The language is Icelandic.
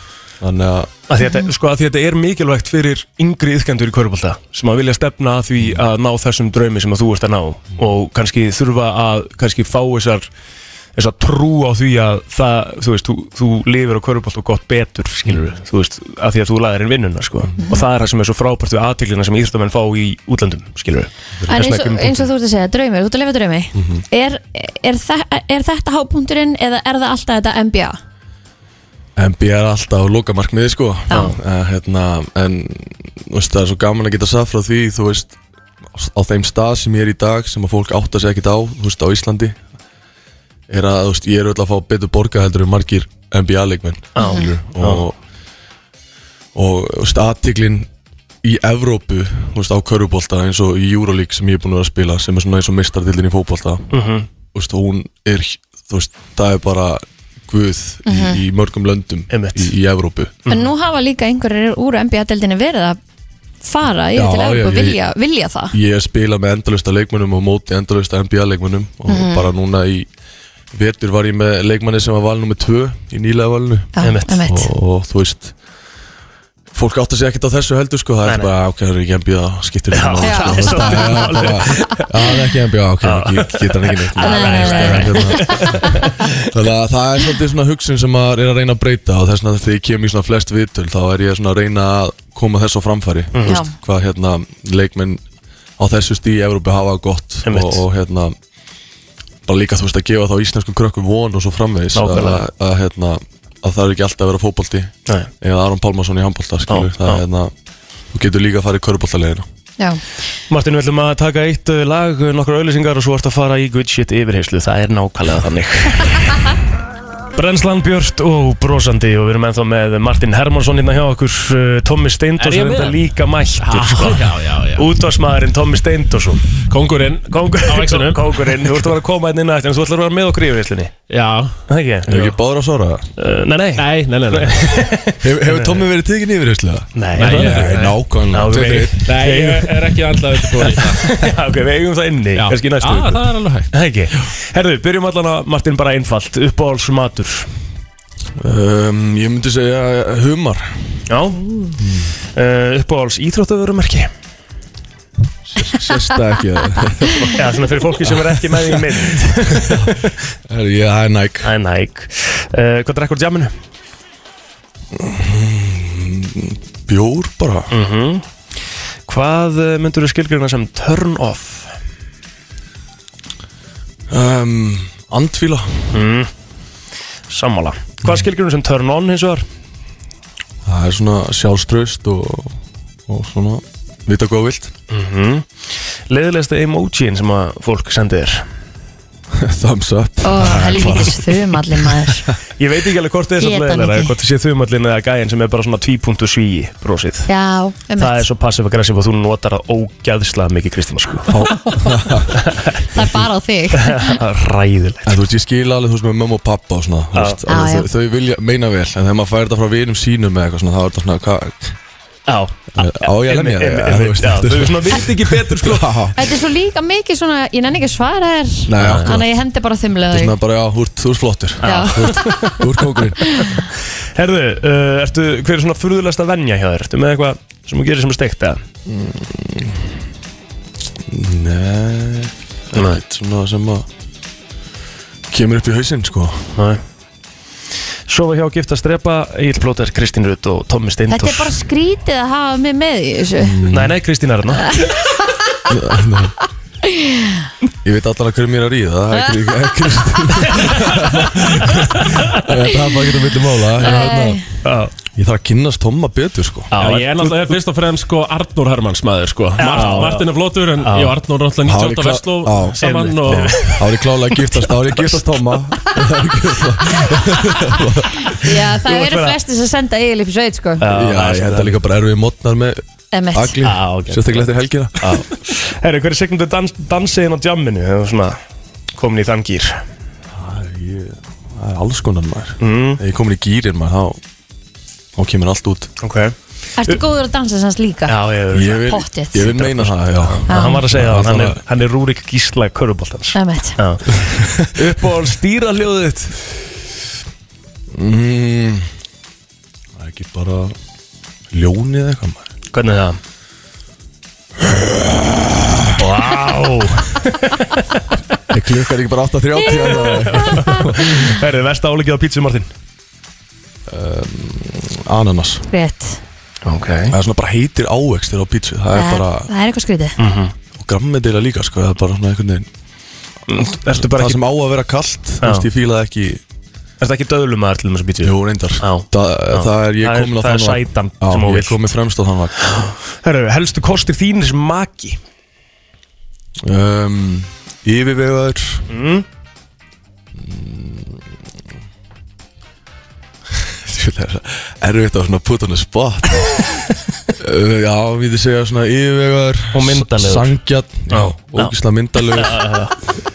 þannig að Af því þetta, sko, af því þetta er mikilvægt fyrir yngri yðkendur í kvörbólta sem að vilja stefna að því að ná þessum draumi sem að þú ert að ná og kannski þurfa að kannski fá þessar þess að trú á því að það, þú veist, þú, þú lifir á körfubolt og gott betur, skilur við, þú veist, af því að þú laðir inn vinnuna, sko, og það er það sem er svo frábært við aðtöklina sem íþróttamenn fá í útlandum, skilur við. En eins og, eins og þú ert að segja, draumur, þú ert að lifa draumi Mhm. er, er, þe er þetta hápunkturinn eða er það alltaf þetta NBA? NBA er alltaf lokamarkmiði sko Já. Eh, hérna, En þú veist, það er svo gaman að geta sagt frá því Þú veist, á þeim stað sem ég er í dag Sem að fólk átta sig ekkit á Þú veist, á Íslandi Er að, þú veist, ég er öll að fá betur borga heldur en margir NBA-leikmenn Já Og, og þú veist, aðtiklin í Evrópu, þú veist, á körfubolta eins og í Euroleague sem ég er búin að vera að spila sem er svona eins og mistardildin í fótbolta þú veist, hún er þú veist, það er bara guð í, í mörgum löndum Einmitt. í, í Evrópu En nú hafa líka einhverjir úr NBA-deldinni verið að fara yfir Já, til Evrópu já, og ég- vilja, vilja það ég spila með endalösta leikmönnum og móti endalösta NBA leikmönnum og bara núna í vetur var ég með leikmanni sem var valin nummer 2 í nýlega valinu Já, Einmitt. einmitt. og, og þú veist fólk átt að segja ekkert á þessu heldur sko, það Nei, er nei. bara, ok, það er ekki NBA skiptir ekki máli, já, sko. það Þú er veist, það er bara, "Já, það er ekki NBA, ok, ekki- getur hann ekki neitt Nei, nei, nei, Það er hérna- þannig að það er svolítið svona hugsun sem maður er að reyna að breyta og þess vegna þegar ég kem í svona flest viðtöl þá er ég svona að reyna að koma þess á framfæri þú veist, Já. hvað hérna leikmenn á þessu stíð í Evrópi hafa gott Einmitt. og, og hérna bara líka þú veist að gefa þá íslenskum krökkum von og svo framvegis að, að, Nákvæmlega. að, hérna, að það er ekki alltaf að vera fótbolti Nei. eða Aron Pálmarsson í handbolta skilur, Já, það já. er hérna þú getur líka að fara í körboltalegina Já. Martin, við ætlum að taka eitt uh, lag, uh, nokkur auðlýsingar og svo ertu að fara í good shit yfirheyslu, það er nákvæmlega þannig. Brennslan Björn og brosandi og við erum ennþá með Martin Hermansson hérna hjá okkur, uh, Tommi Steindors Er ég er með þetta hann? líka mættur, sko. Já, já, já Útvarsmaðurinn Tommi Steindorsson Kongurinn Á Kóngurinn, vextinum kóngurinn, þú ert að vera að koma hérna inn inn að þetta en þú ætlar að vera með okkur í yfirheyslunni Já Það er er ekki? ekki báður að svara það? Uh, Nei, nei Nei, nei, nei, nei Hef, hefur Tommi verið tekin yfir þessulega? Nei, Nei, nei, ég- nei. nákvæmlega Ok. Tvö, þrír. Nei, ég er ekki andlað undirbúin í það Já, ok, við eigum það inni, Já. Ah. kannski í næstu Já, viku. það er alveg hægt Það er ekki? Herðu, byrjum allan að Martin bara einfalt Uppáhalsmatur um, ég myndi segja eh, humar Já uh, Uppáhals íþróttavörumerki sérsta ekki það Já, svona fyrir fólki sem er ekki með í mynd er ég það er næk Það er næg uh, Hvað drekkur djáminu? bjór bara Hvað uh, myndur þú skilgjörna sem turn off? um, andfíla Sammála Hvað skilgjörna sem turn on hins vegar? það er svona sjálfströst og, og svona vita hvað þú vilt Leðilegsta emojín sem að fólk sendi þér thumbs up Ó, helvítis þumalli maður Ég veit ekki alveg hvort þið er Ég svo veit það leðilega ekki. Hvort þið sé þumallin eða gæin sem er bara svona tvípunktu svíi brosið Já, um Það er svo passiv-aggressiv og þú notar það ógæðslega mikið Kristína sko það er bara á þig Ræðilegt En þú veist, ég skil alveg þú veist með mömmu og pappa og svona þú Já. veist, Já, alveg, já. Þau, þau vilja meina vel, en þegar maður fær þetta frá vinum sínum eða eitthvað svona, þá er þetta svona, hvað, Já á ég að lemja þig? Einmitt, Já, þú einmitt, veist, já, þetta er Þú svona- svona vilt ekki betur sko Þetta Þetta er svo líka mikið svona, ég nenni ekki að svara þér Nei, akkurat. Þannig að ég hendi bara þumlega er þig svona bara, já, þú ert- þú ert flottur, Já. þú ert- þú ert kókurinn. Herðu, uh, ertu, hver er svona furðulegsta venja hjá þér? Ertu með eitthvað sem þú gerir sem er steikt eða? Nei, það er svona sem að kemur upp í hausinn, sko. Nei Sofa hjá gift að strepa, Egil Plóter, Kristín Rutt og Tommi Þetta er Steindors bara skrítið að hafa mig með í þessu Nei, nei, Kristín er hérna Ég veit allan að hverju mér er að ríða, það er ekki- ekki Kristín. Það er bara ekki að vilja mála. Ég, hérna, Já, ég þarf að kynnast Tomma betur, sko. Já, ég er náttúrulega fyrst og fremst sko Arnur Hermanns maður sko Mart, já. Martin er flottur en ég og Arnur er náttúrulega Já, 98 líklega- vestló já. saman og Þá er ég klálega að giftast, þá er ég að giftast Tomma. Já, ert það eru bara- flesti sem senda Egil upp í sveit sko Já, ég held að líka bara erfið mótnar með Emmett. agli, Já, ok. sérstaklega eftir helgina Herru, hver er sekundu dans, dansiðin á djamminu? Það var svona komin í þann gýr Ég- Það er alls konar maður Þegar ég er komin í gýrin maður, þá þá kemur allt út Ok Já, Ertu góður að dansa sanns líka? ég Ég vil, Pottþétt. ég vil meina það, já Hann var að segja það, Já, hann, það er- hann er Rúrik Gísla Köruboltans Emmett. Uppból stýra hljóðið þitt mm, Það er ekki bara ljónið eða eitthvað maður Hvernig er það? Vá Ég Klikkar ekki bara 8.30 allavega. Herri, versta áleikið á pítsu, Martin Ananas Rétt Ok Það er svona bara heitir ávextir á pítsu Það er bara, það er eitthvað skrítið Mm. og grammedila líka sko, það er bara svona einhvern veginn Ertu bara Það ekki, sem á að vera kallt, þú veist, ég fílaði ekki ertu ekki döðlum að til þessu pítsu? Jú, reyndar Já. Þa, Það er, Það ég er- komin á það er þann vagn. sætan Já, sem hún Ég vill. er komin fremst á þann vagn Herru, helstu kostir þínir sem maki um, Yfirvegaður mm. Það er erfitt að svona put on the spot Uh, Já, við þið segja svona yfirvegaður Og myndarlegur. Sangjarn, já, Já. ógislega myndalegur